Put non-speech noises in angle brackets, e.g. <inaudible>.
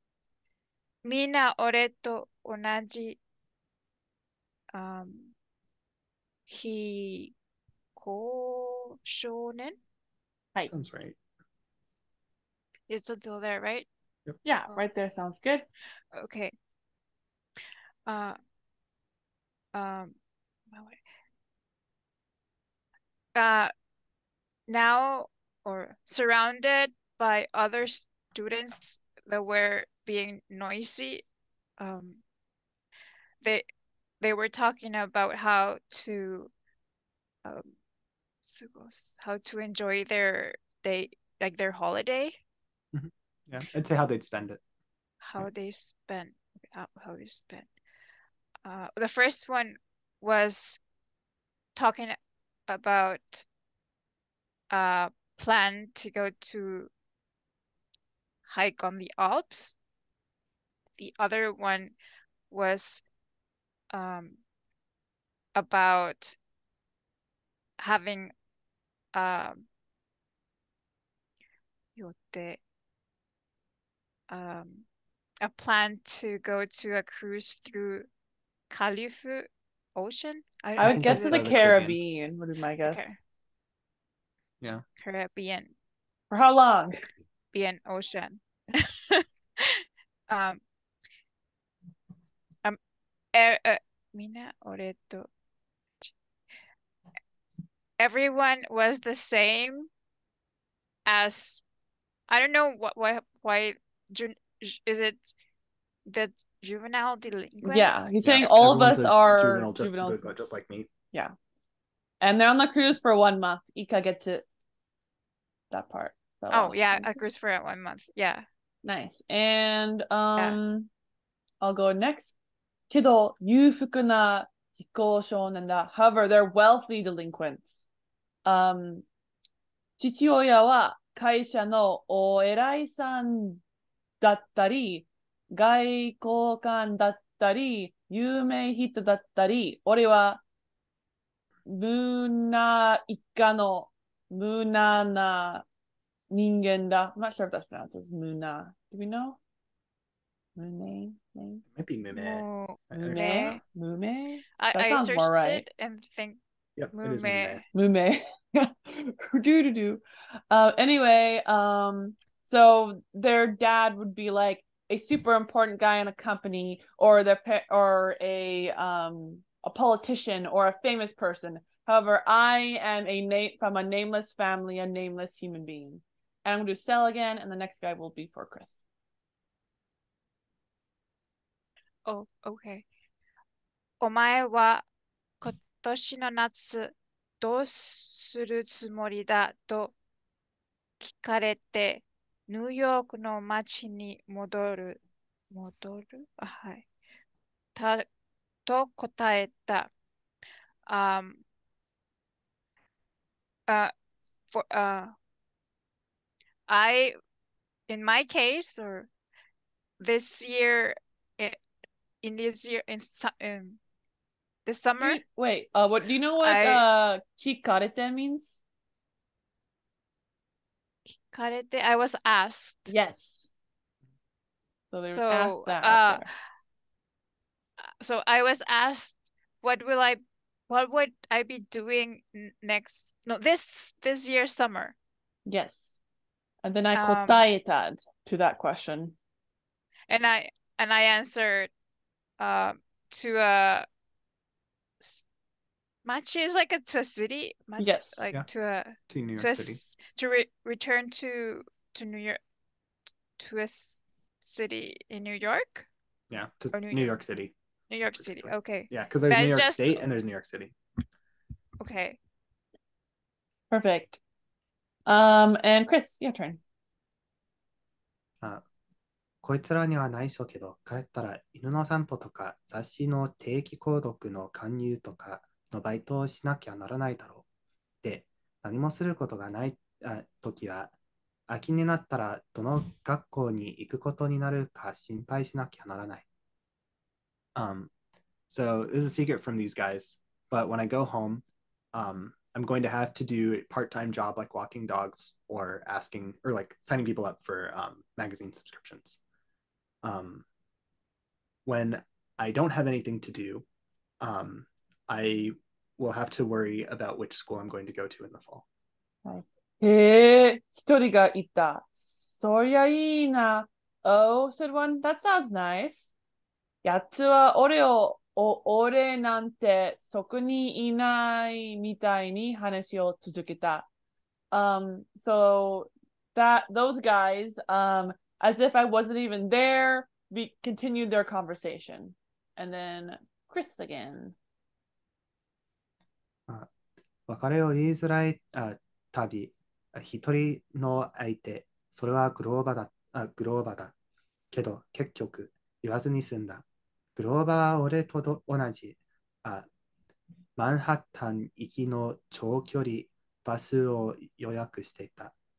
みんな俺と同じ、あ非行少年？Sounds right. It's until there, right? Yep. Yeah, oh. right there sounds good. Okay. Uh, um, uh, now or surrounded by other students that were being noisy, um, they they were talking about how to um, how to enjoy their day, like their holiday. Yeah, I'd say how they'd spend it. how they spend, how, they spent uh the first one was talking about a plan to go to hike on the Alps the other one was um about having um 予定 um, a plan to go to a cruise through Califu Ocean. I, I would guess to the Caribbean. Would be my guess. Okay. Yeah. Caribbean. For how long? Caribbean Ocean. <laughs> um. Um. Er, uh, mina oreto. Everyone was the same as I don't know what why why is it the juvenile delinquents? Yeah, he's yeah, saying all of us are juvenile, just, juvenile, just like me. Yeah, and they're on the cruise for one month. Ika gets it. That part. Oh yeah, a cruise for one month. Yeah. Nice. And um, yeah. I'll go next. けど、裕福な非行少年だ。However, they're wealthy delinquents. Um, 父親は会社のお偉いさんだったり、外交官だったり、有名人だったり、俺は無な一家の無なな人間だ。I'm not sure if that's pronounced as 無な。Do we know? 無名 name? Might be Mume. Mu- I- I- Mume? Mume? I, I searched right. it and think Yep, it is Mume. Mume. Mume. do do do. Uh, anyway, um, So their dad would be like a super important guy in a company or their or a um a politician or a famous person. However, I am a name from a nameless family, a nameless human being. And I'm going to sell again, and the next guy will be for Chris. Oh, okay. お前は今年の夏どうするつもりだと聞かれて New ニューヨークの街に戻る。戻るはい。た、と答えた。Um, uh, for, uh, I, in my case, or this year, in this year, in, in this summer. Wait, wait uh, what do you know what I, uh, kikarete means? karete? I was asked. Yes. So they so, asked that. Uh, so I was asked, what will I, what would I be doing next? No, this this year summer. Yes, and then I um, kotaetad to that question. And I and I answered, uh, to a Machi is like a to a city. Machi, Yes. Like Yeah. to a To New to a York City. to re return to to New York to a city in New York, Yeah, to New New York. York City. New York City. Okay, Yeah, because there's That New York just- State and there's New York City. okay. Perfect. Um, and Chris, your turn. こいつらには内緒けど、帰ったら犬の散歩とか雑誌の定期購読の勧誘とかのバイトをしなきゃならないだろう。で、何もすることがないあ時は、秋になったらどの学校に行くことになるか心配しなきゃならない。Um, so this is a secret from these guys, but when I go home, um, I'm going to have to do a part-time job like walking dogs or asking or like signing people up for um, magazine subscriptions. Um, when I don't have anything to do, um, I will have to worry about which school I'm going to go to in the fall. へえ、一人がいた。そりゃいいな。Oh, eh, said one. That sounds nice. やつは俺を、お俺なんてそこにいないみたいに話を続けた。Um, so that those guys, um, as if I wasn't even there, we continued their conversation. And then Chris again. 別れを言いづらいあ旅、あ一人の相手、それはグローバだあグローバだ。けど結局言わずに済んだ。グローバは俺と同じあマンハッタン行きの長距離バスを予約していた。